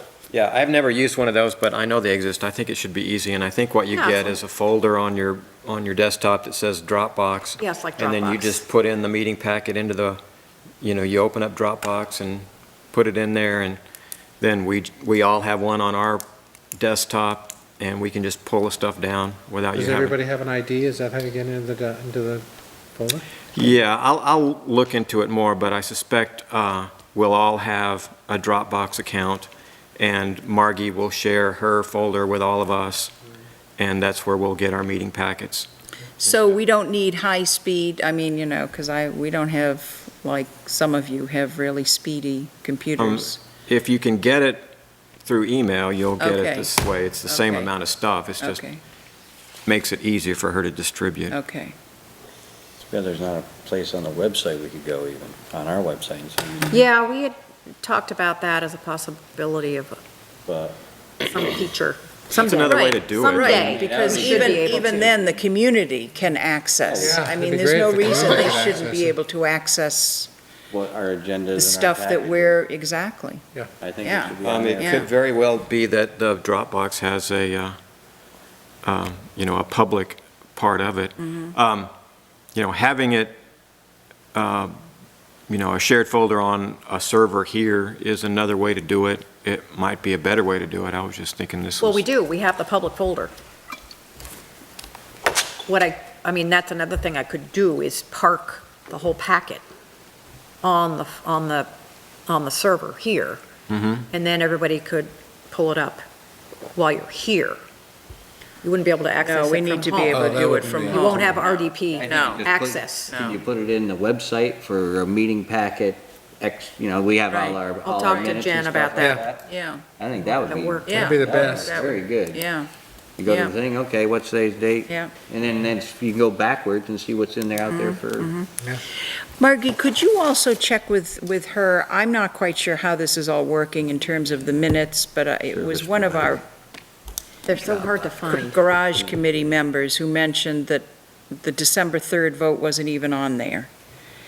Yeah, I've never used one of those, but I know they exist. I think it should be easy, and I think what you Yeah. get is a folder on your, on your desktop that says Dropbox. Yes, like And then you Dropbox. just put in the meeting packet into the, you know, you open up Dropbox and put it in there, and then we, we all have one on our desktop, and we can just pull the stuff down without you Does having. everybody have an ID? Is that how you get into the, into the folder? Yeah, I'll, I'll look into it more, but I suspect uh, we'll all have a Dropbox account, and Margie will share her folder with all of us, and that's where we'll get our meeting packets. So we don't need high-speed, I mean, you know, because I, we don't have, like, some of you have really speedy computers. If you can get it through email, you'll get Okay. it this way. It's the same Okay. amount of stuff, it's just, Okay, makes it easier for her to distribute. okay. Yeah, there's not a place on the website we could go even, on our website, and see, Yeah, we had talked about that as a possibility of but some feature. That's another way to do it. Someday, Right, someday, because because we should even, be able even to. then, the community can access. Yeah, I it'd mean, be there's great no if the reason community they could shouldn't be access it. able to access what our agenda the is in our stuff that package. we're, exactly. I think yeah. it should be on Um, there. It could very well be that the Dropbox has a, uh, um, you know, a public part of it. Mm-hmm. Um, You know, having it, uh, you know, a shared folder on a server here is another way to do it. It might be a better way to do it. I was just thinking this was. Well, we do, we have the public folder. What I, I mean, that's another thing I could do is park the whole packet on the, on the, on the server here, Mhm. and then everybody could pull it up while you're here. You wouldn't be able to access No, it we from need to be home. able Oh, to that do it wouldn't from be- home. You won't have I RDP think No. Just put- access. No. Can you put it in the website for a meeting packet, X, you know, we have all Right. our, I'll all our talk to minutes Jen and stuff about like that. that. Yeah, I think that would That be. work. yeah. That'd be the that would- best. That Very would- good. Yeah, You go to yeah. the thing, okay, what's today's date? yeah. Mm-hmm. And then, then you can go backwards and see what's in there out there for, Margie, could you also check with, with her? I'm not quite sure how this is all working in terms of the minutes, but uh, it was one of our They're so hard to find. garage committee members who mentioned that the December 3rd vote wasn't even on there,